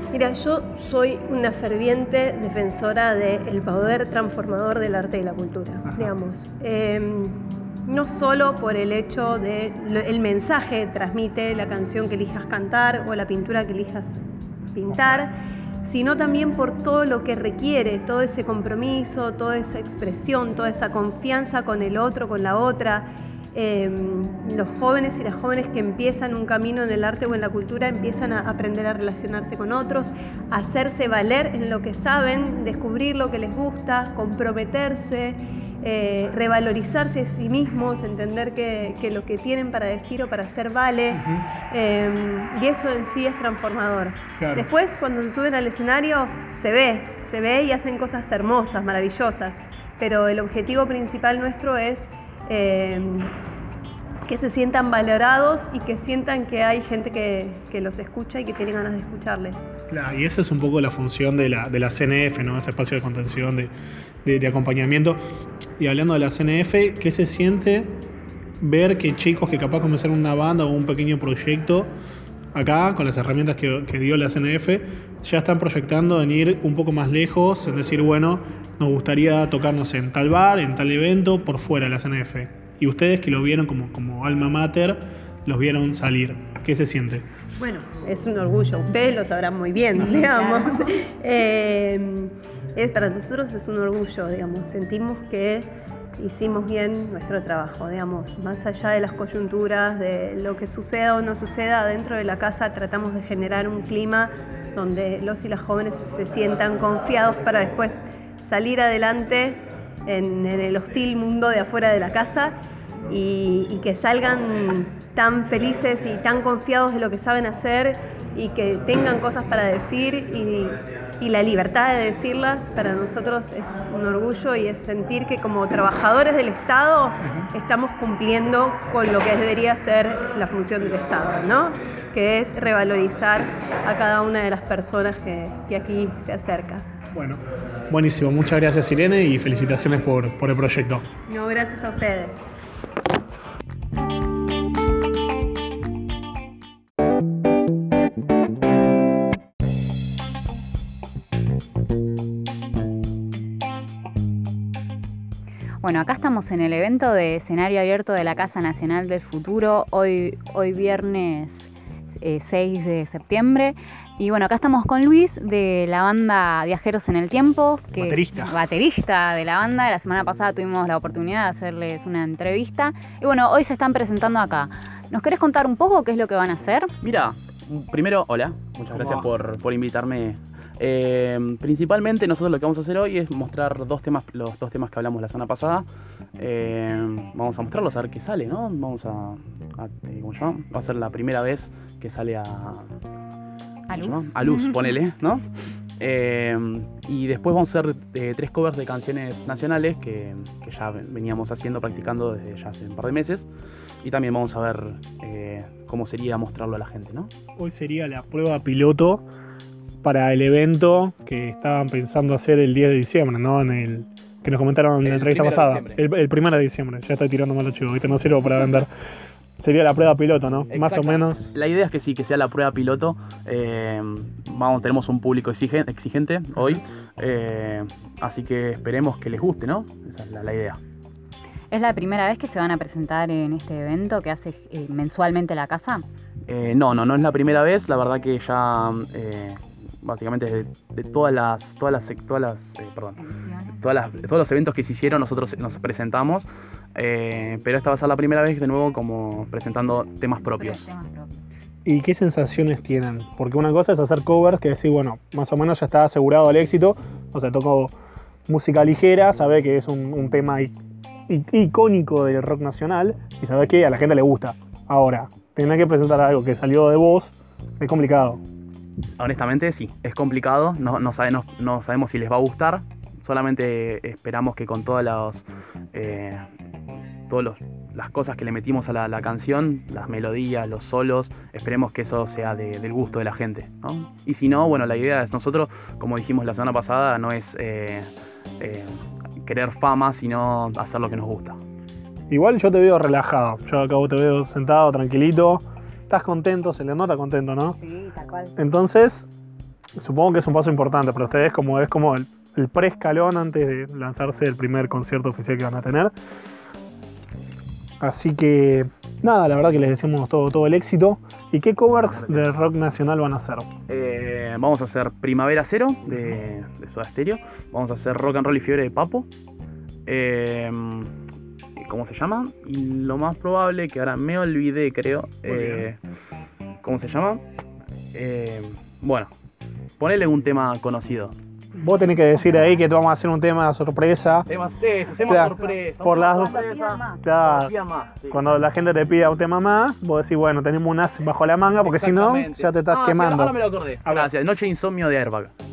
Mira, yo soy una ferviente defensora del poder transformador del arte y la cultura, digamos. Em, no solo por el hecho de el mensaje que transmite la canción que elijas cantar o la pintura que elijas pintar, sino también por todo lo que requiere, todo ese compromiso, toda esa expresión, toda esa confianza con el otro, con la otra, Em, los jóvenes y las jóvenes que empiezan un camino en el arte o en la cultura empiezan a aprender a relacionarse con otros, a hacerse valer en lo que saben, descubrir lo que les gusta, comprometerse, eh, revalorizarse a sí mismos, entender que, lo que tienen para decir o para hacer vale. Em, y eso en sí es transformador. Después, cuando se suben al escenario, se ve, se ve y hacen cosas hermosas, maravillosas. Pero el objetivo principal nuestro es Em, que se sientan valorados y que sientan que hay gente que, los escucha y que tiene ganas de escucharles. Claro, y esa es un poco la función de la, de la CNF, ¿no? ese espacio de contención, de, de, acompañamiento. Y hablando de la CNF, ¿qué se siente ver que chicos que capaz comenzaron una banda o un pequeño proyecto acá, con las herramientas que, que dio la CNF, ya están proyectando en ir un poco más lejos, en decir, bueno, nos gustaría tocarnos en tal bar, en tal evento, por fuera de la CNF. Y ustedes que lo vieron como, como alma mater, los vieron salir. ¿Qué se siente? Bueno, es un orgullo, ustedes lo sabrán muy bien, digamos. Eh, es, para nosotros es un orgullo, digamos, sentimos que hicimos bien nuestro trabajo, digamos, más allá de las coyunturas, de lo que suceda o no suceda dentro de la casa, tratamos de generar un clima donde los y las jóvenes se sientan confiados para después salir adelante en, en el hostil mundo de afuera de la casa y, y que salgan tan felices y tan confiados de lo que saben hacer y que tengan cosas para decir y, y la libertad de decirlas para nosotros es un orgullo y es sentir que como trabajadores del Estado estamos cumpliendo con lo que debería ser la función del Estado, ¿no? que es revalorizar a cada una de las personas que, que aquí se acerca. Bueno, buenísimo. Muchas gracias Irene y felicitaciones por, por el proyecto. No, gracias a ustedes. Bueno, acá estamos en el evento de escenario abierto de la Casa Nacional del Futuro, hoy, hoy viernes eh, 6 de septiembre. Y bueno, acá estamos con Luis de la banda Viajeros en el Tiempo. Que, Baterista. Baterista de la banda. La semana pasada tuvimos la oportunidad de hacerles una entrevista. Y bueno, hoy se están presentando acá. ¿Nos querés contar un poco qué es lo que van a hacer? Mira, primero, hola, muchas gracias por, por invitarme. Eh, principalmente nosotros lo que vamos a hacer hoy es mostrar dos temas, los dos temas que hablamos la semana pasada. Eh, vamos a mostrarlos a ver qué sale, ¿no? Vamos a, a- eh, ¿cómo se llama? Va a ser la primera vez que sale a, A ¿cómo se luz. A luz, ponele, ¿no? Eh, y después vamos a hacer eh, tres covers de canciones nacionales que, que ya ven- veníamos haciendo, practicando desde ya hace un par de meses. Y también vamos a ver eh, cómo sería mostrarlo a la gente, ¿no? Hoy sería la prueba piloto para el evento que estaban pensando hacer el 10 de diciembre, ¿no? En el que nos comentaron en la entrevista pasada. El, el primero de diciembre. Ya estoy tirando malo chivo, ¿viste? No sirvo para vender. Sería la prueba piloto, ¿no? Más o menos. La idea es que sí, que sea la prueba piloto. Eh, vamos, tenemos un público exige- exigente hoy, eh, así que esperemos que les guste, ¿no? Esa es la, la idea. ¿Es la primera vez que se van a presentar en este evento que hace eh, mensualmente la casa? Eh, no, no, no es la primera vez. La verdad que ya, eh, básicamente, de, todas las, todas las, todas las, eh, perdón, todas las- todos los eventos que se hicieron nosotros nos presentamos. eh, pero esta va a ser la primera vez de nuevo como presentando temas propios. ¿Y qué sensaciones tienen? Porque una cosa es hacer covers que decir, bueno, más o menos ya está asegurado el éxito. O sea, toco música ligera, sabe que es un, tema icónico del rock nacional y sabe que a la gente le gusta. Ahora, tener que presentar algo que salió de vos es complicado. Honestamente, sí, es complicado, no, no, sabe- no- no sabemos si les va a gustar, solamente esperamos que con todas las, eh, las cosas que le metimos a la, canción, las melodías, los solos, esperemos que eso sea de- del gusto de la gente. ¿no? Y si no, bueno, la idea es nosotros, como dijimos la semana pasada, no es eh, eh, querer fama, sino hacer lo que nos gusta. Igual yo te veo relajado. Yo acabo te veo sentado, tranquilito. Estás contento, se le nota contento, ¿no? Sí, tal cual. Entonces, supongo que es un paso importante para ustedes, como es como el, el preescalón antes de lanzarse el primer concierto oficial que van a tener. Así que, nada, la verdad que les deseamos todo, todo el éxito. ¿Y qué covers de rock nacional van a hacer? Eh, vamos a hacer Primavera Cero de, de Soda Stereo. Vamos a hacer Rock and Roll y Fiebre de Papo. Eh, ¿Cómo se llama? Y lo más probable, que ahora me olvidé, creo. eh, ¿Cómo se llama? Eh, bueno, ponele un tema conocido. Vos tenés que decir ahí que te vamos a hacer un tema sorpresa. Temas, eso, temas Claro, sorpresa. por las tema dos-. Claro. Sí. Cuando la gente te pida un tema más, vos decís, bueno, tenemos un as bajo la manga, porque si no, ya te estás Ah, sí, quemando. ahora me lo acordé. Gracias. Noche Insomnio de Airbag.